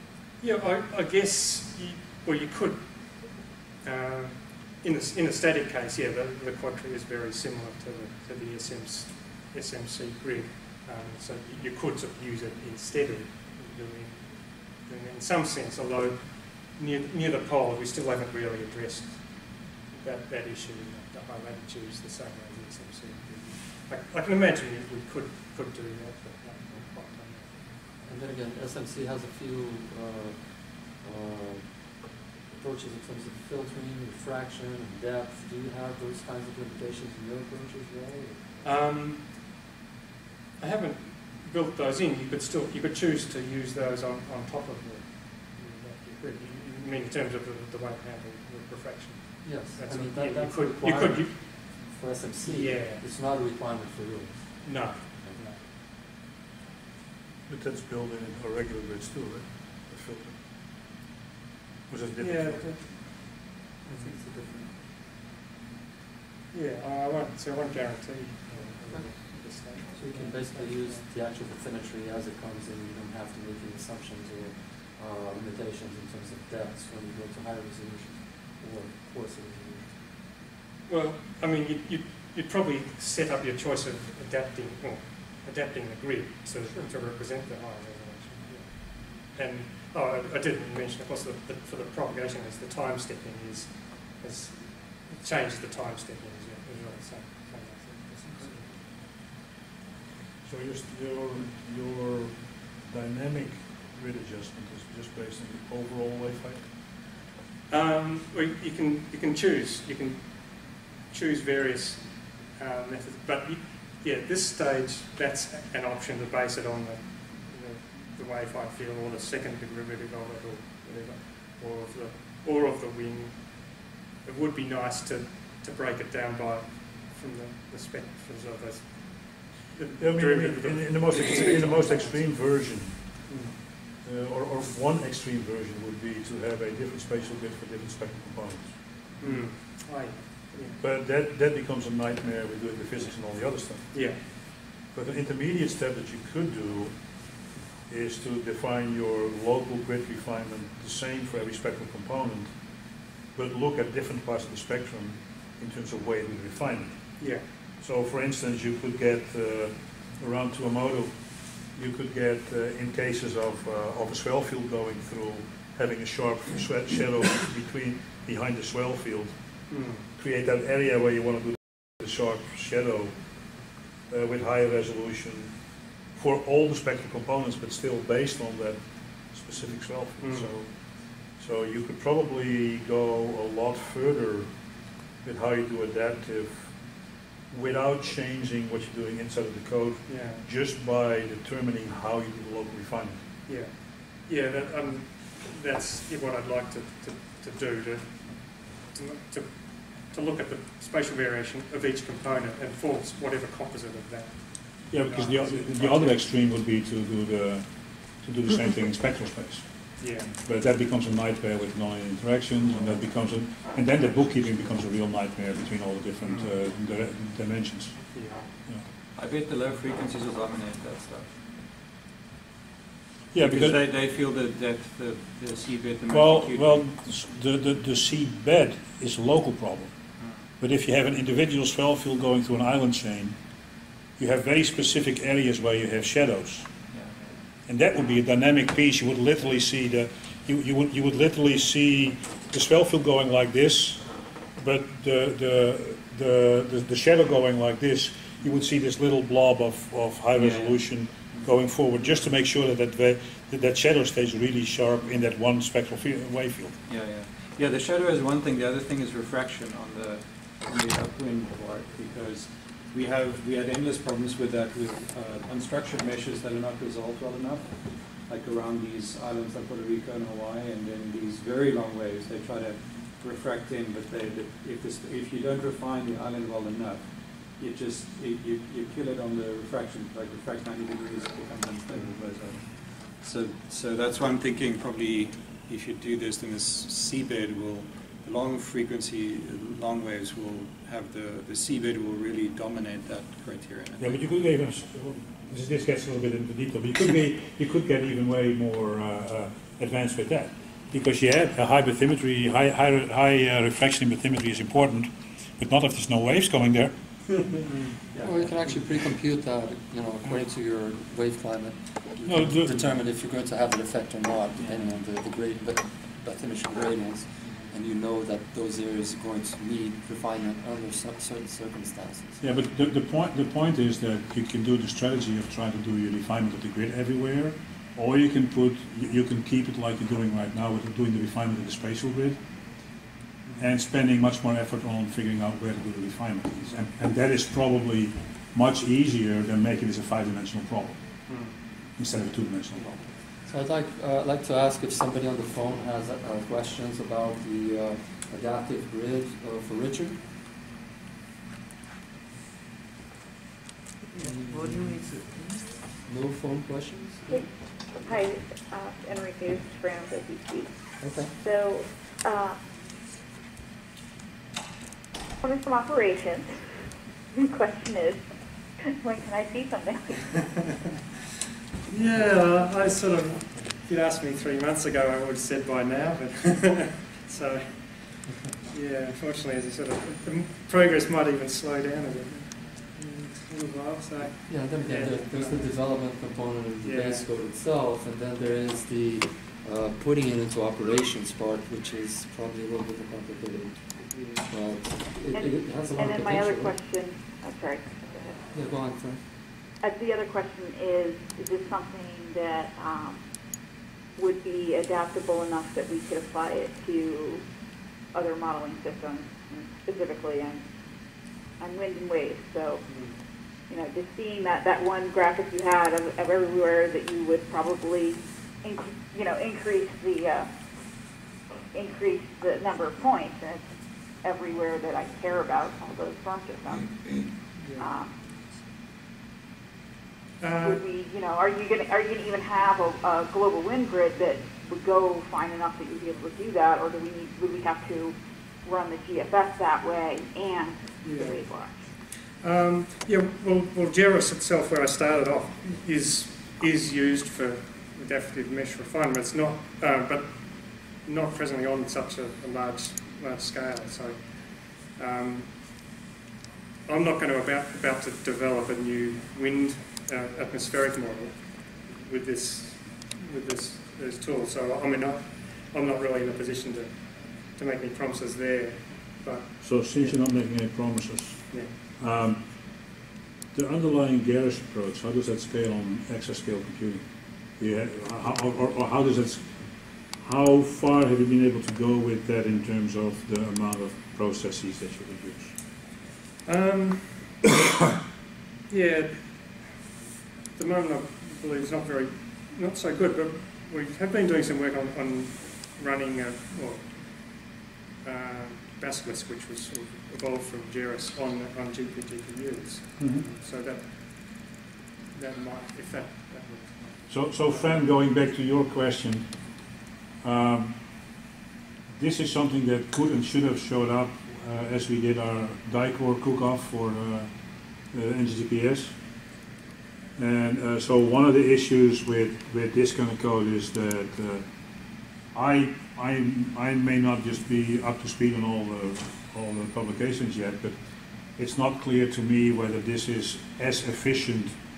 yeah, I, I guess, you, well, you could, uh, in, a, in static case, yeah, the, the quadtree is very similar to the, to the SMC, SMC grid. Um, so you, you could use it instead of doing, doing in some sense, although near, near the pole, we still haven't really addressed that, that issue. in The high latitude is the same way as the SMC. I, I can imagine if we could, could do that, but not not quite done that. And then again, SMC has a few uh, uh, approaches in terms of filtering, refraction, and depth. Do you have those kinds of limitations in your approach as well? Um, I haven't built those in. You could still, you could choose to use those on, on top of the. You you mean in terms of the, the way it handles the refraction? Yes, That's I mean, a- that, yeah, that's you could, you could, you, for SMC. Yeah. It's not a requirement for yours. no. But that's built in our regular grids too, right? The filter. Was that different? Yeah, filter? I think it's a different. yeah, I won't, so I won't guarantee. uh, this thing. So you can basically use the actual bathymetry as it comes in. You don't have to make any assumptions or uh, limitations in terms of depths when you go to higher resolution or coarser resolution. Well, I mean, you, you, you'd probably set up your choice of adapting, well, adapting the grid to, to represent the higher resolution. Yeah. And, oh, I, I didn't mention, of course, the, the, for the propagation is the time stepping is, has changed the time stepping as well. As well so, your, your, your dynamic grid adjustment is just based on the overall wave height? Um, well, you can you can choose you can choose various uh, methods, but you, yeah, at this stage that's an option to base it on the the, the wave height field or the second derivative of it or whatever, or of the or of the wing. It would be nice to, to break it down by from the, spectrums of those. The I mean, derivative in, in the most, in the most extreme version, Mm. uh, or, or one extreme version would be to have a different spatial grid for different spectral components. Mm. Oh, yeah. But that, that becomes a nightmare with doing the physics and all the other stuff. yeah. But an intermediate step that you could do is to define your local grid refinement the same for every spectral component, but look at different parts of the spectrum in terms of way we refine it. Yeah. So for instance, you could get uh, around Tuamotu, you could get, uh, in cases of, uh, of a swell field going through, having a sharp shadow between, behind the swell field, Mm. Create that area where you want to do the sharp shadow uh, with higher resolution for all the spectral components, but still based on that specific field. Mm. So, so you could probably go a lot further with how you do adaptive without changing what you're doing inside of the code, Yeah. just by determining how you do the local refinement. Yeah, yeah, that, um, that's what I'd like to, to, to do, to, to, to, to look at the spatial variation of each component and form whatever composite of that. Yeah, because the, the other extreme would be to do the, to do the same thing in spectral space. Yeah, But that becomes a nightmare with nonlinear interactions, and that becomes a, and then the bookkeeping becomes a real nightmare between all the different uh, dire- dimensions. yeah. Yeah, I bet the low frequencies will dominate that stuff. yeah Because because, they, they feel that, that the, the seabed, the well, well, the, the, the sea bed is a local problem. But if you have an individual swell field going through an island chain, you have very specific areas where you have shadows. And that would be a dynamic piece. You would literally see the, you, you would, you would literally see the swell field going like this, but the, the, the, the, the shadow going like this, you would see this little blob of, of high Yeah, yeah. resolution going forward, just to make sure that that, that that shadow stays really sharp in that one spectral field, wave field. Yeah, yeah. Yeah, the shadow is one thing, the other thing is refraction on the, the upwind part, because we have, we had endless problems with that, with uh, unstructured meshes that are not resolved well enough, like around these islands like Puerto Rico and Hawaii, and then these very long waves, they try to refract in, but they, if this, if you don't refine the island well enough, you just, you, you you kill it on the refraction, like refract ninety degrees, it becomes unstable, it. So, so that's why I'm thinking probably if you do this, then this seabed will, the long frequency, long waves will have the, the seabed will really dominate that criterion. Yeah, but you could even, s- this, this gets a little bit into detail, but you could be, you could get even way more, uh, uh, advanced with that. Because you have a high bathymetry, high, high, high uh, reflection bathymetry is important, but not if there's no waves coming there. Or you can actually pre-compute that, you know, according to your wave climate. You No, can the- determine if you're going to have an effect or not, depending on the, the grade, but bathymetry gradients. And you know that those areas are going to need refinement under cer- certain circumstances. Yeah, but the, the point, the point is that you can do the strategy of trying to do your refinement of the grid everywhere, or you can put, you, you can keep it like you're doing right now with doing the refinement of the spatial grid, and spending much more effort on figuring out where to do the refinement is. And, and that is probably much easier than making this a five-dimensional problem, hmm. instead of a two-dimensional problem. So I'd like, uh, like to ask if somebody on the phone has uh, questions about the uh, adaptive grid uh, for Richard? No phone questions? Hi, uh, Enrique Brown, WC. Okay. So, uh, coming from operations, the question is, when can I see something? Yeah, I sort of, if you'd asked me three months ago, I would have said by now, but, so, yeah, unfortunately, as a sort of, the progress might even slow down a bit. A little while, so, Yeah, then Yeah. there- there's the development component of the Yeah. base code itself, and then there is the uh, putting it into operations part, which is probably a little bit complicated. But it, it has a lot And of then my other question, I'm sorry, go ahead. Yeah, go on, Frank. Uh, the other question is, is this something that, um, would be adaptable enough that we could apply it to other modeling systems, specifically on, on wind and wave? So, you know, just seeing that, that one graphic you had of, of everywhere that you would probably, inc- you know, increase the, uh, increase the number of points, and it's everywhere that I care about, all those storm systems. Um, uh, would we, you know, are you gonna, are you gonna even have a, a global wind grid that would go fine enough that you'd be able to do that, or do we need, would we have to run the GFS that way and the Yeah. watch? Um, yeah, well, well, Gerris itself, where I started off, is is used for adaptive mesh refinement. It's not, uh, but not presently on such a, a large large scale. So um, I'm not going to about about to develop a new wind atmospheric model with this with this this tool. So I mean, I, I'm not really in a position to to make any promises there. But So since you're not making any promises, yeah. um, the underlying Gerris approach, how does that scale on exascale computing? Yeah, how, or, or- how does it, how far have you been able to go with that in terms of the amount of processes that you would use? Um, yeah, at the moment I believe it's not very, not so good, but we have been doing some work on, on running, uh, well, uh, Basilisk, which was sort of evolved from Gerris on, on GP GPUs. So that, that might, if that, that would. So, so Fran, going back to your question, um, this is something that could and should have showed up uh, as we did our dycore cook-off for uh, uh, NGGPS. And uh, so one of the issues with, with this kind of code is that uh, I, I, I may not just be up to speed on all the, all the publications yet, but it's not clear to me whether this is as efficient